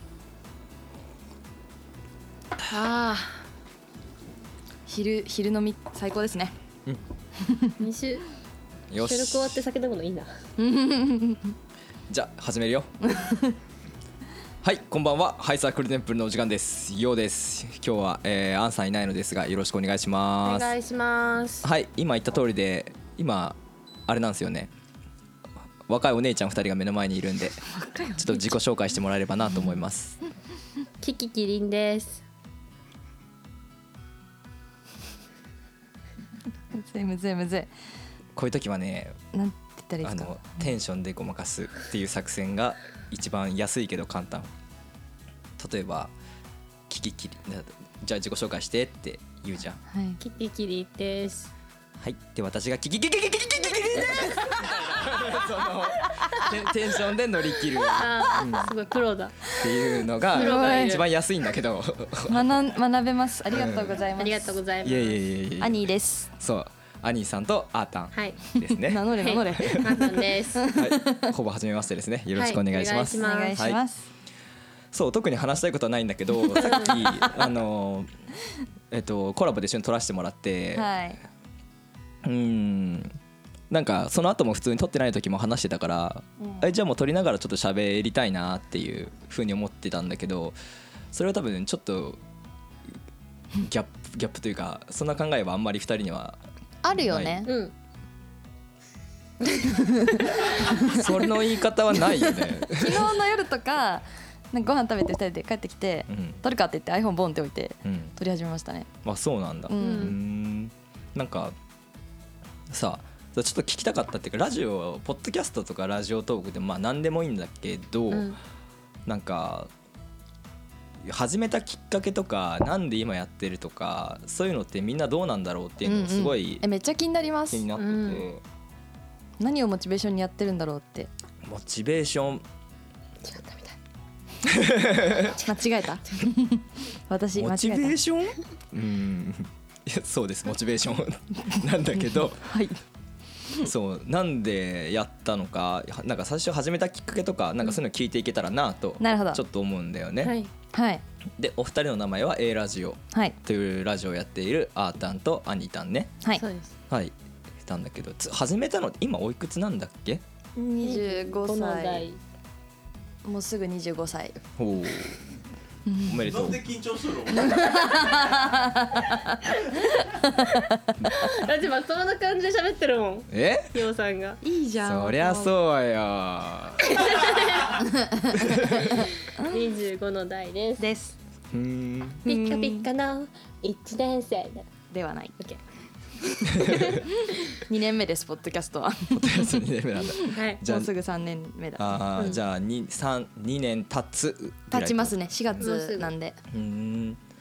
あ昼昼飲み最高ですね2週よ収録終わってし酒飲むのいいなじゃあ始めるよはいこんばんはハイサークルテンプルのお時間ですようです今日は、えー、アンさんいないのですがよろしくお願いしおます願いしますはい今言った通りで今あれなんですよね若いお姉ちゃん二人が目の前にいるんでちょっと自己紹介してもらえればなと思いますキキキリンですむずいむずいむずいこういう時はねなんて言ったらいいあですかのテンションでごまかすっていう作戦が一番安いけど簡単例えば「キキキリ」じゃあ自己紹介してって言うじゃんはいキキキリンですはい、で私がキキキキキキキキキキキそのテテンションで乗り切るっあーすごいプロだていうのプロががいる一番安いんだけど。学ん学べますありがとうございますありがとうございまいすやいやいやいやア。ニーですそう、アニーさんとアータはいンですね。名は乗れ名乗れ簡単 ですい、ほぼ初めましてですね。よろしくお願いします。おはい願いしますそう、特に話したいことはないんだけど、さっきあのえっとコラボで一緒に撮らせてもらって、はいうん。なんかその後も普通に撮ってない時も話してたから、うんえじゃあもう撮りながらちょっと喋りたいなっていうふうに思ってたんだけどそれは多分ちょっとギャップギャップというかそんな考えはあんまり2人にはあるよねうんその言い方はないよね。昨日の夜とかなんかご飯食べて二人で帰ってきてうん撮るかって言って iPhone ボンって置いてうん、撮り始めましたねまあそうなんだ。ううんんなんかさちょっと聞きたかったっていうかラジオポッドキャストとかラジオトークでまあ何でもいいんだけど、うんなんか始めたきっかけとかなんで今やってるとかそういうのってみんなどうなんだろうっていうのをすごうんういんえめっちゃ気になりま気すになってて、うん何をモチベーションにやってるんだろうってモチベーション違ったみたい間違えた 私間モチベ違えーション うんいやそうですモチベーションなんだけどたはいそうなんでやったのかはなんか最初始めたきっかけとかなんかそういうの聞いていけたらなとなるほどちょっと思うんだよね、はいはいでお二人の名前は A ラジオはいというラジオをやっているあーたんとアニタンねはいそうですはいなんだけどつ始めたの今おいくつなんだっけこ25の歳代もうすぐ25歳おお おめでとなんうで緊張するのだってまともな感じで喋ってるもんえようさんがいいじゃんそりゃうそうよ25の代ですですうーん ピッカピッカの一年生だではないオッ ケ2年目ですポッドキャストはポテトスにレベルなんだーはいじもゃうすぐ3年目だああー、うんじゃあに三二年経つぐらい経ちますね4もうす月ぐなんでうーん